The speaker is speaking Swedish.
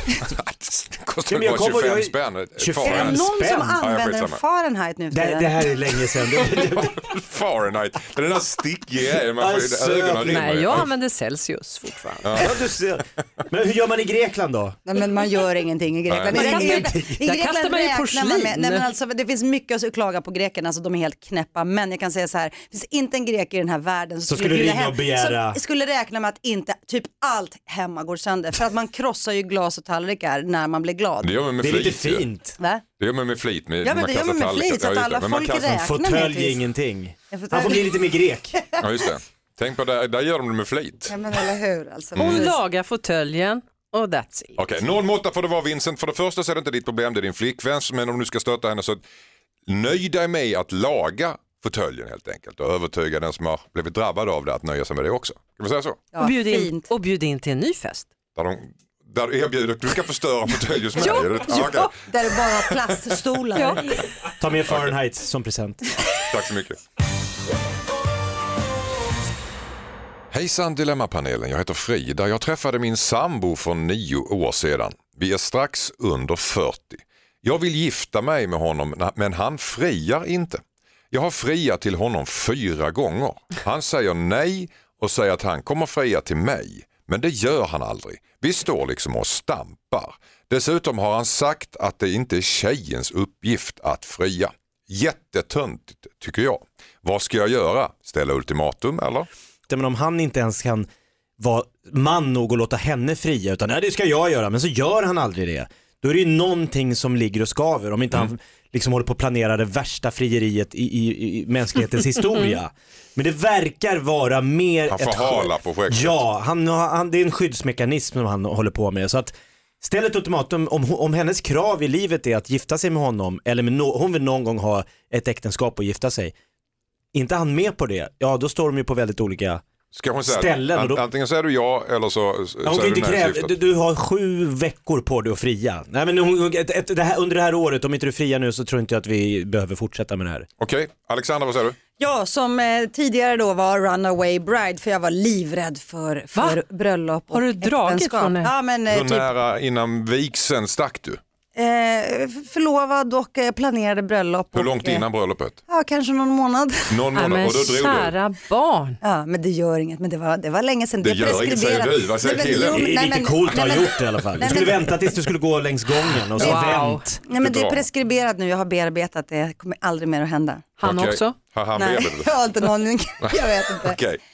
Det kostar Ja, men jag bara kommer- 25 jag är- spänn. 25 Är det Fahrenheit. någon Spänn. som Ja, jag är använder en skitsamma. Fahrenheit nu för det, tiden? det här är länge sedan. Det, det, Fahrenheit. Det är den där stickiga grejen. Man Alltså, får ju ögonen rinner Nej, ju. jag använder Celsius fortfarande. ja, du ser. Men hur gör man i Grekland då? Nej, men man gör ingenting i Grekland. Man I kastar- Grekland- i där Grekland kastar man ju räknar porslin. med- Nej, men alltså, det finns mycket att klaga på grekerna, alltså, de är helt knäppa. Men jag kan säga så här, det finns inte en grek i den här världen som skulle bjuda ringa hem- och begära- som skulle räkna med att inte typ allt hemma går sönder. För att man krossar ju glas och tallrikar när man blir glad. Det gör man med Det är flit. lite ju. fint. Va? Det gör man med flit. Med, Ja, men man det gör kastar man med tallrikar. flit, så att Ja, just alla det. Men man folk kastar- räknar. Fåtölj är naturligtvis. ingenting. Jag får ta- Han får bli lite mer grek. Ja, just det. Tänk på det, där gör de det med flit. Ja men eller hur alltså. Hon Precis. lagar fåtöljen och that's it. Okej, någon måtta får det vara Vincent. För det första så är det inte ditt problem, det är din flickväns. Men om du ska stöta henne så nöj dig med att laga fåtöljen helt enkelt och övertyga den som har blivit drabbad av det att nöja sig med det också. Kan vi säga så? Ja, och, bjud in, fint. och bjud in till en ny fest. Där, de, där erbjuder du ska förstöra fåtölj hos mig. Ja, Är det- ja, okej. Där det bara är plaststolar. Ta med Fahrenheit som present. Tack så mycket. Hejsan Dilemmapanelen, jag heter Frida. Jag träffade min sambo för nio år sedan. Vi är strax under 40. Jag vill gifta mig med honom men han friar inte. Jag har friat till honom fyra gånger. Han säger nej och säger att han kommer fria till mig. Men det gör han aldrig. Vi står liksom och stampar. Dessutom har han sagt att det inte är tjejens uppgift att fria. Jättetöntigt tycker jag. Vad ska jag göra? Ställa ultimatum eller? Men om han inte ens kan vara man nog och låta henne fria utan nej, det ska jag göra men så gör han aldrig det. Då är det ju någonting som ligger och skaver om inte han liksom håller på att planera det värsta frieriet i, i, i mänsklighetens historia. Men det verkar vara mer Han ett förhalar projektet. Ja, han, har- han, det är en skyddsmekanism som han håller på med. Så att ställ ett ultimatum om, ho- om hennes krav i livet är att gifta sig med honom eller med no, hon vill någon gång ha ett äktenskap och gifta sig. Inte han med på det, ja då står de ju på väldigt olika Ska hon säga, Ställen, och då- Antingen säger du ja eller så så Ja, säger Hon kan du inte nej. kräva, syftet. du, du har sju veckor på dig att fria. Nej, men hon, ett, ett, det här, under det här året, om inte du friar nu så tror inte jag att vi behöver fortsätta med det här. Okej, Alexandra vad säger du? Ja, som eh, tidigare då var runaway bride för jag var livrädd för, för bröllop och Har du dragit äktenskap. från det? Ja, men eh, Hur typ nära innan vigseln stack du? eh, förlovad och eh, planerade bröllop. Hur och, långt eh, innan bröllopet? Ja, kanske någon månad. Någon Nej, månad men och då drog du? kära barn. Ja, men det gör inget, men det var, det var länge sedan. Det är gör inget, säger preskriberat. du. Vad säger Nej, men- killen? jo, Det Det är nej, lite men- coolt att nej, ha men- gjort det i alla fall. Du Nej, skulle men- vänta tills du skulle gå längs gången och så Wow. vänt. Nej men det Bra. är preskriberat nu, jag har bearbetat det, det kommer aldrig mer att hända. Han Okej. också. Har han Nej, bearbetat det? jag har inte en aning, jag vet inte. Okej,